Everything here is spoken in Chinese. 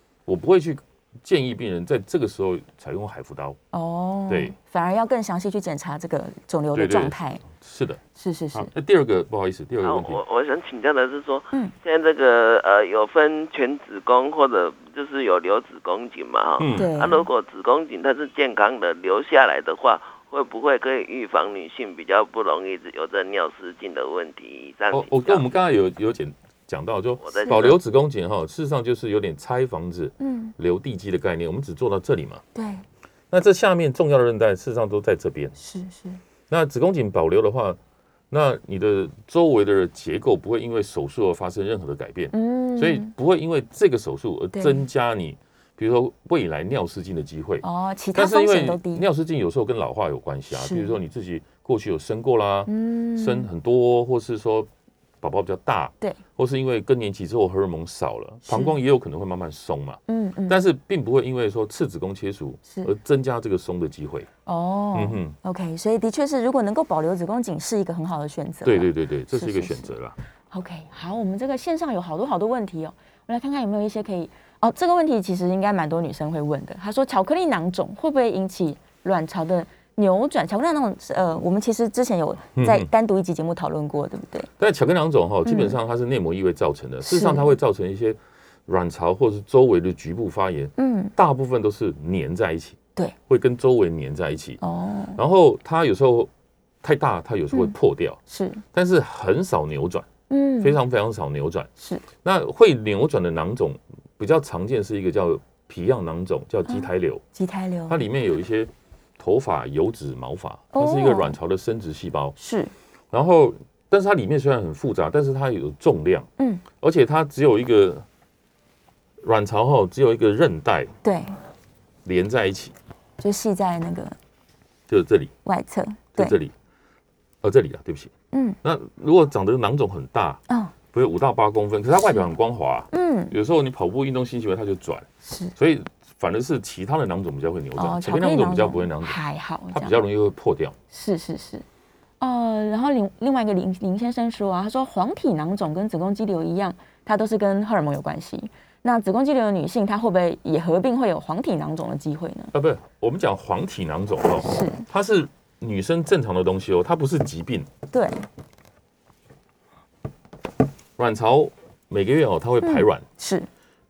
我不会去建议病人在这个时候采用海扶刀。哦，对，反而要更详细去检查这个肿瘤的对对状态。是的，是是是好，，那第二个不好意思，第二然个问后题，我我想请教的是说，嗯，现在这个呃有分全子宫或者就是有留子宫颈嘛哈，嗯对那、如果子宫颈它是健康的留下来的话，会不会可以预防女性比较不容易有这尿失禁的问题？这样哦，请我教跟我们刚才有有讲讲到，就我在保留子宫颈哈，事实上就是有点拆房子嗯，留地基的概念，我们只做到这里嘛。对，那这下面重要的韧带事实上都在这边。是是，那子宫颈保留的话，那你的周围的结构不会因为手术而发生任何的改变，嗯，所以不会因为这个手术而对增加你，比如说未来尿失禁的机会。哦，其他但是风因为险都低，尿失禁有时候跟老化有关系啊，是比如说你自己过去有生过啦，嗯生很多，或是说宝宝比较大，对，或是因为更年期之后荷尔蒙少了，是膀胱也有可能会慢慢松嘛。嗯嗯，但是并不会因为说次子宫切除是而增加这个松的机会。哦，嗯哼， OK，所以的确是，如果能够保留子宫颈是一个很好的选择。对对对对，这是一个啊是是选择啦。 OK，好，我们这个线上有好多好多问题哦，我们来看看有没有一些可以哦。这个问题其实应该蛮多女生会问的。她说，巧克力囊肿会不会引起卵巢的扭转？巧克力囊肿是，呃，我们其实之前有在嗯单独一集节目讨论过，对不对？但巧克力囊肿嗯哈，基本上它是内膜异位造成的，事实上它会造成一些卵巢或是周围的局部发炎，嗯，大部分都是粘在一起，对，会跟周围粘在一起。哦，然后它有时候太大，它有时候会破掉，是，但是很少扭转，嗯，非常非常少扭转。是，那会扭转的囊肿比较常见是一个叫皮样囊肿，啊叫畸胎瘤，畸胎瘤它里面有一些头发、油脂、毛发，它是一个哦卵巢的生殖细胞。是，然后，但是它里面虽然很复杂，但是它有重量，嗯，而且它只有一个卵巢后只有一个韧带对，连在一起，就系在那个就是这里，外侧，就对，这里，呃，这里啊，对不起。嗯，那如果长得囊肿很大，哦，比如五到八公分，可是它外表很光滑、嗯，有时候你跑步运动心血管它就转，是，所以反而是其他的囊肿比较会扭转，哦，前巧克面力囊肿囊比较不会囊肿，还好，它这比样较容易会破掉。是是是，呃，然后另另外一个林林先生说啊，他说黄体囊肿跟子宫肌瘤一样，它都是跟荷尔蒙有关系。那子宫肌瘤的女性，她会不会也合并会有黄体囊肿的机会呢？啊，不是，我们讲黄体囊肿哦，是它是女生正常的东西哦，它不是疾病。对，卵巢每个月哦，它会嗯排卵，是